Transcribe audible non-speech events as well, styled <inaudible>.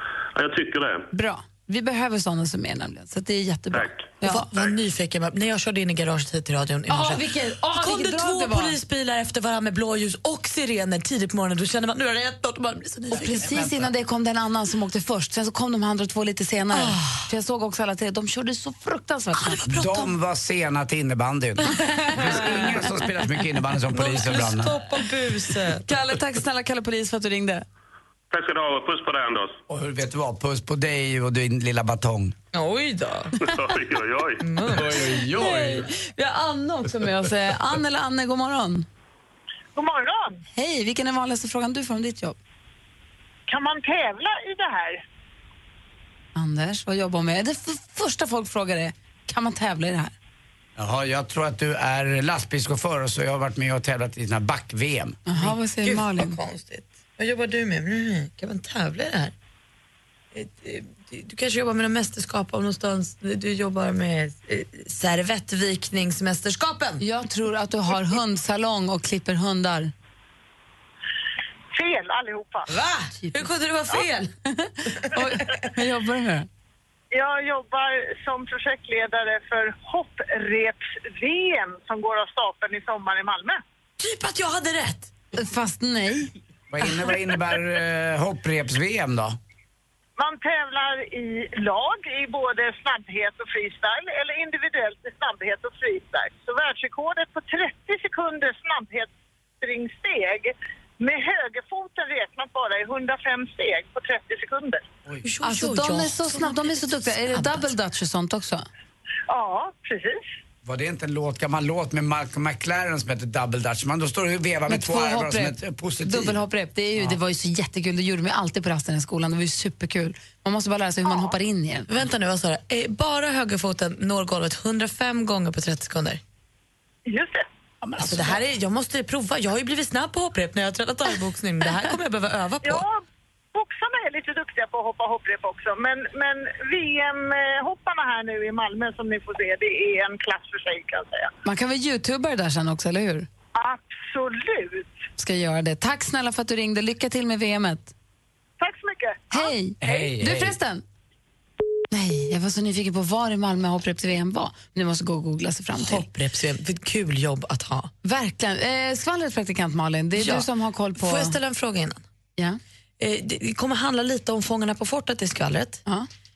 Ja, jag tycker det. Bra. Vi behöver såna som är nämligen, så det är jättebra. Ja. Vad, vad nyfiken jag. När jag körde in i garaget hit till radion i Ja, morse. vilket- ja, kom det två det var. polisbilar efter varandra med blåljus och sirener tidigt på morgonen. Då kände man nu är det ett och man blir så Och nyfiken. precis innan det kom det en annan som åkte först. Sen så kom de andra två lite senare. För jag såg också alla tre. De körde så fruktansvärt snabbt. De var sena till innebandyn. <laughs> Det finns ingen som spelar så mycket innebandy som polisen ibland. Stoppa buset. Kalle, tack snälla Kalle Polis för att du ringde. Tack ska du ha. Puss på dig, Anders. Och hur vet du vad? Puss på dig och din lilla batong. Oj då. Oj, oj, oj. <laughs> Oj, oj. Vi har Anna också med oss. Eh, Ann eller Anne, god morgon. God morgon. Hej, vilken är vanligaste frågan du får om ditt jobb? Kan man tävla i det här? Anders, vad jobbar du med? Det första folk frågar är, kan man tävla i det här? Jaha, jag tror att du är lastbilschaufför och så jag har varit med och tävlat i såna back-VM. Jaha, vad säger Gud, Malin? vad konstigt. Vad jobbar du med? Mm, kan man tävla i det här? Eh, eh, Du, kanske jobbar med något mästerskap av någonstans. Du jobbar med eh, servettvikningsmästerskapen. Jag tror att du har hundsalong och klipper hundar. Fel allihopa. Va? Hur kunde det vara fel? <laughs> Vad jobbar du med? Jag jobbar som projektledare för hoppreps-VM som går av stapeln i sommar i Malmö. Typ att jag hade rätt. Fast nej. Vad innebär, vad innebär eh, hoppreps-VM då? Man tävlar i lag i både snabbhet och freestyle eller individuellt i snabbhet och freestyle. Så världsrekordet på 30 sekunder snabbhetsspringsteg med högerfoten räknat bara i 105 steg på 30 sekunder. Alltså, de är så snabba, de är så duktiga. Är det double dutch och sånt också? Ja, precis. Var det inte en låt, gammal låt med Malcolm McLaren som heter Double Dutch? Man då står du och vevar med, Med två armar som ett positiv. Dubbelhopprep, det, är ju, det var ju så jättekul. Det gjorde vi alltid på rasten i skolan. Det var ju superkul. Man måste bara lära sig hur man hoppar in i den. Vänta nu, vad sa du? Eh, Bara högerfoten når golvet 105 gånger på 30 sekunder? Just det. Alltså, det här är, jag måste prova. Jag har ju blivit snabb på hopprep när jag har tränat thaiboxning. Det här kommer jag behöva öva på. Ja, boxarna är lite duktiga på att hoppa hopprep också. Men, men VM-hopparna här nu i Malmö som ni får se, det är en klass för sig kan jag säga. Man kan väl youtuba det där sen också, eller hur? Absolut. Ska göra det. Tack snälla för att du ringde. Lycka till med VMet. Tack så mycket. Hej! Hej, Du hej. förresten. Nej, jag var så nyfiken på var i Malmö hoppreps-VM var. Nu måste gå och googla sig fram till. Hoppreps-VM, vilket kul jobb att ha. Verkligen. Eh, skvallret praktikant Malin, det är Ja. du som har koll på... Får jag ställa en fråga innan? Ja. Eh, det kommer handla lite om Fångarna på fortet i skvallret. Ja.